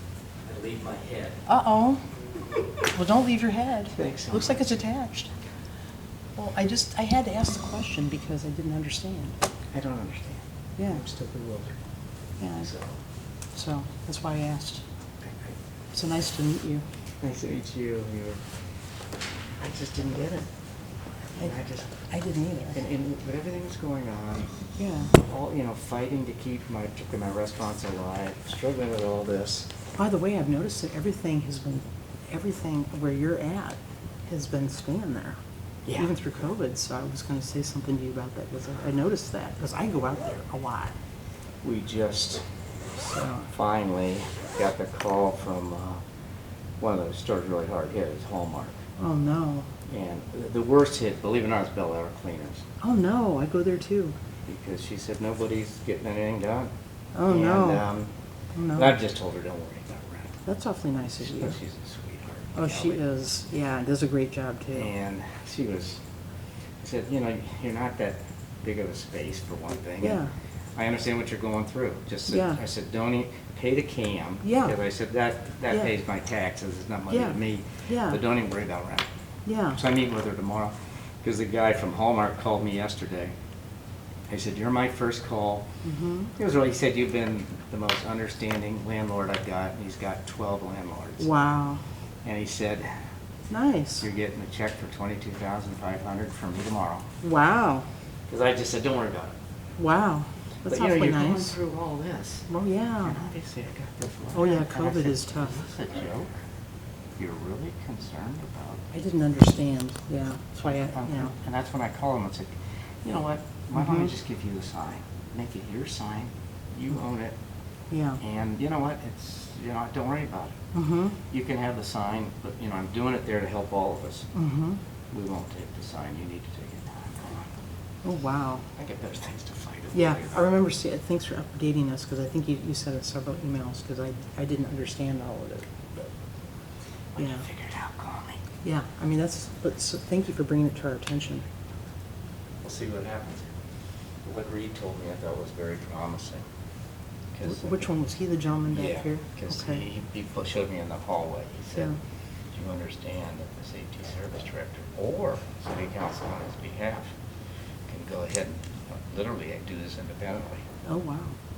I leave my head. Uh-oh. Well, don't leave your head. Thanks. Looks like it's attached. Well, I just, I had to ask the question because I didn't understand. I don't understand. Yeah. I'm still bewildered. Yeah, So, so that's why I asked. I- I- So nice to meet you. nice to meet you. You were, I just didn't get it. And I just, I didn't and, either. and with everything that's going on, Yeah, all, you know, fighting to keep my, particularly my restaurants alive, struggling with all this. by the way, I've noticed that everything has been, everything where you're at has been staying there. Yeah. Even through COVID, so I was gonna say something to you about that, because I noticed that, because I go out there a lot, We just so. finally got the call from, uh, one of those stores really hard hit, it's Hallmark. Oh, no. And the- the worst hit, believe it or not, is Bell Air Cleaners. Oh, no, I go there too. because she said nobody's getting anything done. Oh, and, no. Um, Oh, no. and I've just told her, don't worry about rent. That's awfully nice of She's, you. she's a sweetheart. Oh, she Kelly. is, yeah, does a great job too. And she was, I said, you know, you're not that big of a space for one thing. and Yeah. I understand what you're going through. Just said, Yeah. I said, don't e pay the cam. Yeah. Because I said that that Yeah. pays my taxes. It's not money Yeah. to me. Yeah. But don't even worry about rent. Yeah, So I meet with her tomorrow, because the guy from Hallmark called me yesterday. He said, you're my first call. Mhm. He was really, he said, you've been the most understanding landlord I've got, and he's got twelve landlords. wow, And he said, nice, you're getting a check for twenty-two thousand five hundred from me tomorrow. wow, Because I just said, don't worry about it. wow, that's But, you know, awfully you're going nice. through all this. Well, yeah, And obviously I got this. Oh, letter, yeah, and I COVID said, is tough. "Is this a joke? You're really concerned about I didn't understand, yeah, that's why I, you know, And that's when I called him and said, you know what, why don't I Mhm. just give you a sign? Make it your sign, you own it, yeah, and you know what, it's, you know, don't worry about it. mm-hmm, You can have the sign, but, you know, I'm doing it there to help all of us. mm-hmm, We won't take the sign, you need to take it. I'm going, oh, wow. I got better things to fight over. Yeah, I remember, see, thanks for updating us, because I think you, you sent us several emails, because I, I didn't understand all of it. but- When you yeah. figure it out, call me. Yeah, I mean, that's, but, so, thank you for bringing it to our attention. We'll see what happens. What Reed told me I thought was very promising. 'cause- Wh- Which one, was he the gentleman Yeah, back here? Because Okay. he, he pu- showed me in the hallway, he said, Yeah. do you understand that the safety service director or city council on his behalf can go ahead and uh, literally do this independently? Oh, wow.